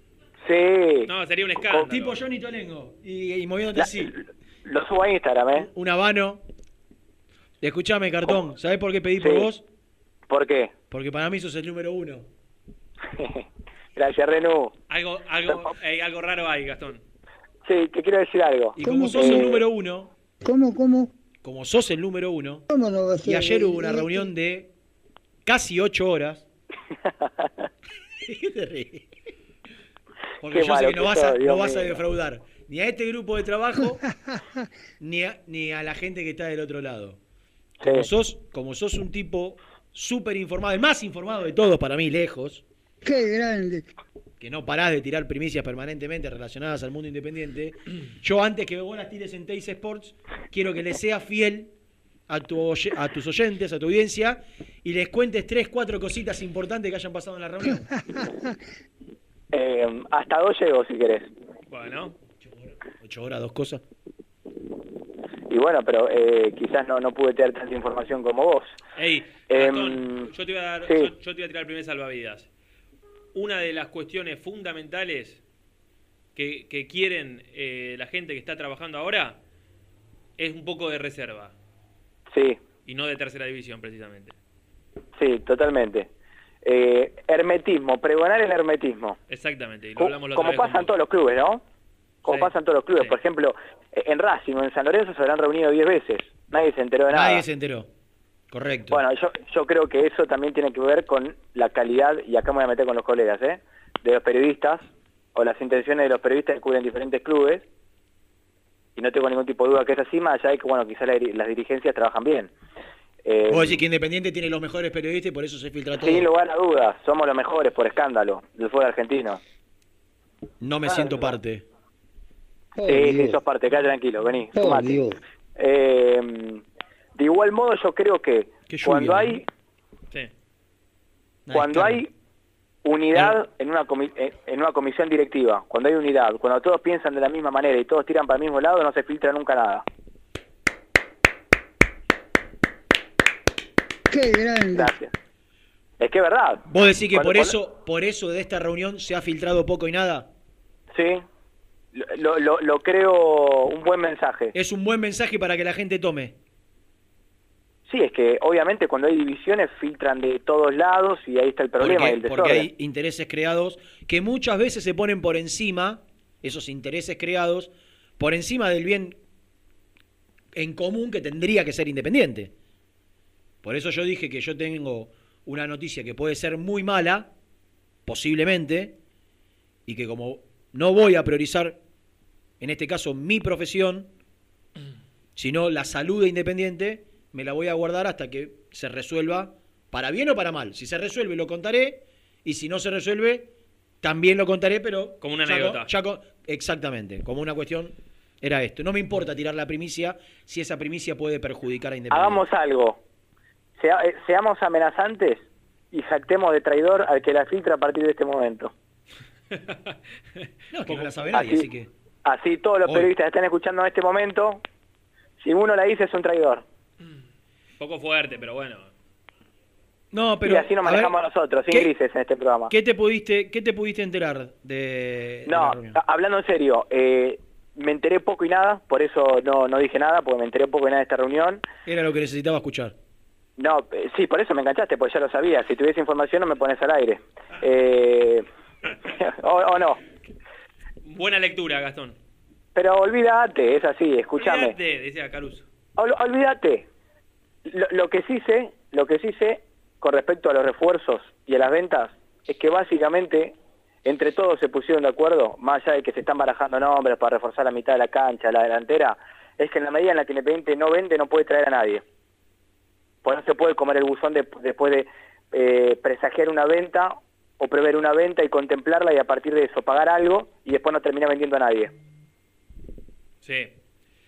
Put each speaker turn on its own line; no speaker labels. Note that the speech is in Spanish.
Sí.
No, sería un escándalo.
Tipo Johnny Tolengo. Y, y moviéndote así.
Lo subo a Instagram, ¿eh?
Un habano. Escuchame, cartón. ¿Sabés por qué pedí por
Sí.
vos?
¿Por qué?
Porque para mí sos el número uno.
Gracias, Renú.
Algo, algo, ey, algo raro hay, Gastón.
Sí, te quiero decir algo.
Y como sos el número uno,
¿Cómo, cómo?
como sos el número uno,
¿Cómo no va a ser?
y ayer hubo una reunión de casi ocho horas. Porque
Qué
yo sé que no vas, a,
Dios
no vas a
mío.
defraudar ni a este grupo de trabajo, ni a, ni a la gente que está del otro lado. como sos, como sos un tipo súper informado, el más informado de todos para mí, lejos.
Qué grande.
Que no parás de tirar primicias permanentemente relacionadas al mundo independiente. Yo antes que vos las tires en Teis Sports, quiero que le seas fiel a, tu a tus oyentes, a tu audiencia, y les cuentes tres, cuatro cositas importantes que hayan pasado en la reunión.
Eh, hasta dos llego si querés.
Bueno.
Ocho horas, dos cosas.
Y bueno, pero eh, quizás no, no pude tener tanta información como vos.
Ey, Gastón, yo te voy a dar,
sí.
yo, yo te voy a tirar el primer salvavidas. Una de las cuestiones fundamentales que, que quieren eh, la gente que está trabajando ahora es un poco de reserva
Sí,
y no de tercera división precisamente.
sí, totalmente. Eh, hermetismo, pregonar el hermetismo.
Exactamente, y lo hablamos la
como
otra vez
pasa en todos los clubes, ¿no? Como
Sí,
pasa en todos los clubes. Por ejemplo, en Racing o en San Lorenzo se habrán reunido 10 veces. Nadie se enteró de nada.
Nadie se enteró. Correcto.
Bueno, yo, yo creo que eso también tiene que ver con la calidad, y acá me voy a meter con los colegas, ¿eh? de los periodistas, o las intenciones de los periodistas que cubren diferentes clubes, y no tengo ningún tipo de duda que es así, más allá de que, bueno, quizás la las dirigencias trabajan bien. Eh,
Vos decís que Independiente tiene los mejores periodistas y por eso se filtra todo.
sin lugar a dudas, somos los mejores por escándalo del fútbol argentino.
No me siento parte.
Sí, sí, sos parte, quédate tranquilo, vení,
Oh. Dios.
Eh, de igual modo, yo creo que
lluvia,
cuando
¿no?
hay
Sí.
cuando hay unidad en una, comi- en en una comisión directiva, cuando hay unidad, cuando todos piensan de la misma manera y todos tiran para el mismo lado, no se filtra nunca nada.
Qué grande.
Gracias. Es que es verdad.
Vos decís que
Cuando-
por
cuando-
eso, por eso de esta reunión se ha filtrado poco y nada.
Sí, lo, lo, lo creo un buen mensaje.
Es un buen mensaje para que la gente tome.
Sí, es que obviamente cuando hay divisiones filtran de todos lados y ahí está el problema y el
Porque, porque hay intereses creados que muchas veces se ponen por encima, esos intereses creados, por encima del bien en común que tendría que ser independiente. Por eso yo dije que yo tengo una noticia que puede ser muy mala, posiblemente, y que como no voy a priorizar, en este caso, mi profesión, sino la salud de Independiente, me la voy a guardar hasta que se resuelva, para bien o para mal. Si se resuelve, lo contaré, y si no se resuelve, también lo contaré, pero...
Como una anécdota.
con- exactamente, como una cuestión era esto. No me importa tirar la primicia si esa primicia puede perjudicar a Independiente.
Hagamos algo. Sea- eh, seamos amenazantes y jactemos de traidor al que la filtra a partir de este momento.
No, que no la sabe nadie,
Así-
así que...
Así todos los
Hoy.
periodistas que están escuchando en este momento, si uno la dice es un traidor.
Poco fuerte, pero bueno.
No, pero...
y así nos
ver,
manejamos nosotros, sin
¿qué-
grises en este programa.
¿Qué te pudiste, qué te pudiste enterar de, de
No, hablando en serio, eh, me enteré poco y nada, por eso no, no dije nada, porque me enteré poco y nada de esta reunión.
Era lo que necesitaba escuchar.
No, eh, sí, por eso me enganchaste, porque ya lo sabía. Si tuviese información no me pones al aire. Eh, o, o no.
Buena lectura, Gastón.
Pero olvídate, es así, escúchame.
Olvídate, decía Caruso.
Ol- olvídate. Lo, lo que sí sé, lo que sí sé con respecto a los refuerzos y a las ventas es que básicamente entre todos se pusieron de acuerdo, más allá de que se están barajando nombres para reforzar la mitad de la cancha, la delantera, es que en la medida en la que Independiente no vende no puede traer a nadie. Pues no se puede comer el buzón de- después de eh, presagiar una venta o prever una venta y contemplarla y a partir de eso pagar algo y después no termina vendiendo a nadie.
Sí.